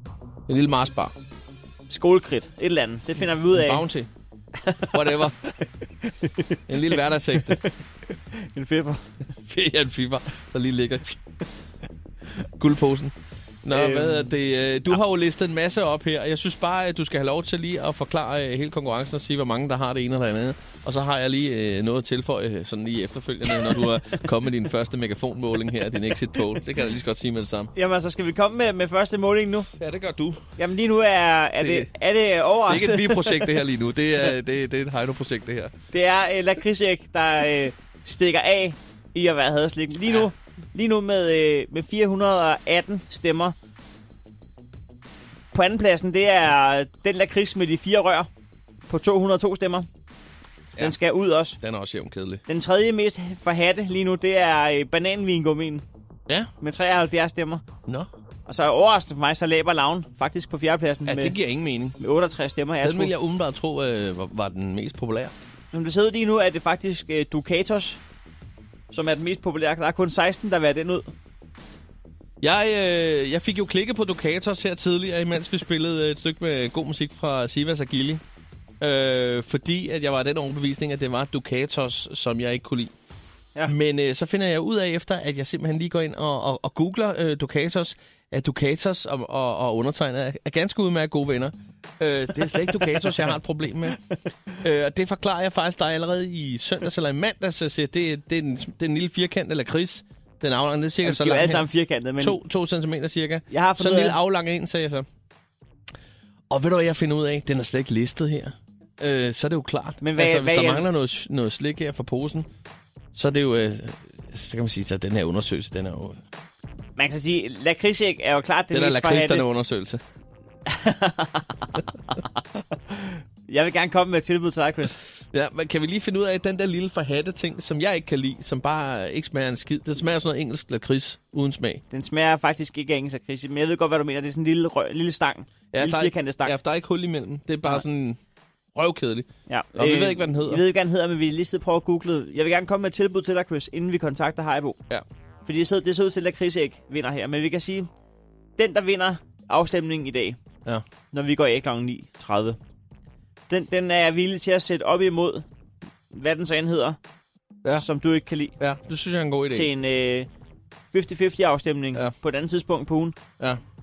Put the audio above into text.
En lille marsbar. skolekridt, et eller andet. Det finder vi ud af. Bounty. Whatever. en lille hverdagsægte. En fiffer. ja, en fiber, der lige ligger. Guldposen. Nå, Øhm. øhm. hvad er det? øh, Du har jo listet en masse op her. Jeg synes bare, at du skal have lov til lige at forklare øh, hele konkurrencen og sige, hvor mange der har det ene eller det andet. Og så har jeg lige øh, noget at tilføje øh, sådan lige efterfølgende, når du er kommet med din første megafonmåling her, din exit poll. Det kan jeg lige så godt sige med det samme. Jamen, så skal vi komme med, med første måling nu? Ja, det gør du. Jamen, lige nu er, er, Det- det, det, er det Det er overraskende. ikke et vi-projekt, det her lige nu. Det er, det, det er et Heino-projekt, det her. Det er øh, Lakridsæk, der øh, stikker af i at være hadeslik. Lige nu, lige nu med, øh, med 418 stemmer. På andenpladsen, det er den lakrids med de fire rør på 202 stemmer. Den Ja. skal ud også. Den er også jævnt kedelig. Den tredje mest forhatte lige nu, det er øh, bananvingummien Ja, med 73 stemmer. nå. Og så overraskende for mig, så laber laven faktisk på fjerdepladsen Ja, med, det giver ingen mening. med 68 stemmer. Den vil sgu- jeg umiddelbart tro øh, var, var den mest populære. Som det ser ud lige nu, er det faktisk øh, Ducatos, som er den mest populære. Der er kun 16, der vil have den ud. Jeg, øh, jeg fik jo klikket på Ducatos her tidligere, imens vi spillede øh, et stykke med god musik fra Sivas Agili. Øh, fordi at jeg var af den overbevisning, at det var Ducatos, som jeg ikke kunne lide. Ja. Men øh, så finder jeg ud af efter, at jeg simpelthen lige går ind og, og, og googler øh, Ducatos, at Ducatos og, og, og undertegnet er, er ganske udmærket gode venner. Øh, det er slet ikke Ducatos, jeg har et problem med. Øh, og det forklarer jeg faktisk dig allerede i søndags eller i mandags. Så siger, jeg, det, er- det, er en, det er en lille firkant eller kris. Den aflanger, det er cirka Jamen, så de er jo langt alle her. sammen firkantede, men To, to centimeter cirka. Jeg har fundet Sådan en lille ud af- aflang en, sagde jeg så. Og ved du, hvad jeg finder ud af? Den er slet ikke listet her. Øh, så er det jo klart. Men hvad- altså, hvis hvad der er- mangler noget, noget slik her fra posen, så er det jo... Øh, så kan man sige, at den her undersøgelse, den er jo... Den, man kan sige, lakridsæk er jo klart den, den er mest forhatte. lakristerne undersøgelse. Jeg vil gerne komme med et tilbud til dig, Chris. Ja, men kan vi lige finde ud af den der lille forhatte ting, som jeg ikke kan lide, som bare ikke smager af en skid. Det smager af sådan noget engelsk lakrids uden smag. Den smager faktisk ikke af engelsk lakrids, men jeg ved godt, hvad du mener. Det er sådan en lille, rø- lille stang. Ja, lille der er firkantet ikke, stang. ja, der er ikke hul imellem. Det er bare Nej. sådan røvkedeligt. Ja. Øh, Og vi ved ikke, hvad den hedder. Vi ved ikke, hvad den hedder, men vi lige sidder prøve at google. Jeg vil gerne komme med et tilbud til dig, Chris, inden vi kontakter Haribo. Ja. Fordi det ser, det ser ud til, at lakridsæk vinder her. Men vi kan sige, den, der vinder afstemningen i dag, Ja. når vi går af kl. 9.30. Den, den er jeg villig til at sætte op imod, hvad den så end hedder, Ja. som du ikke kan lide, ja, det synes jeg er en god idé. til en øh, 50-50-afstemning Ja. ja. på et andet tidspunkt på ugen. Ja.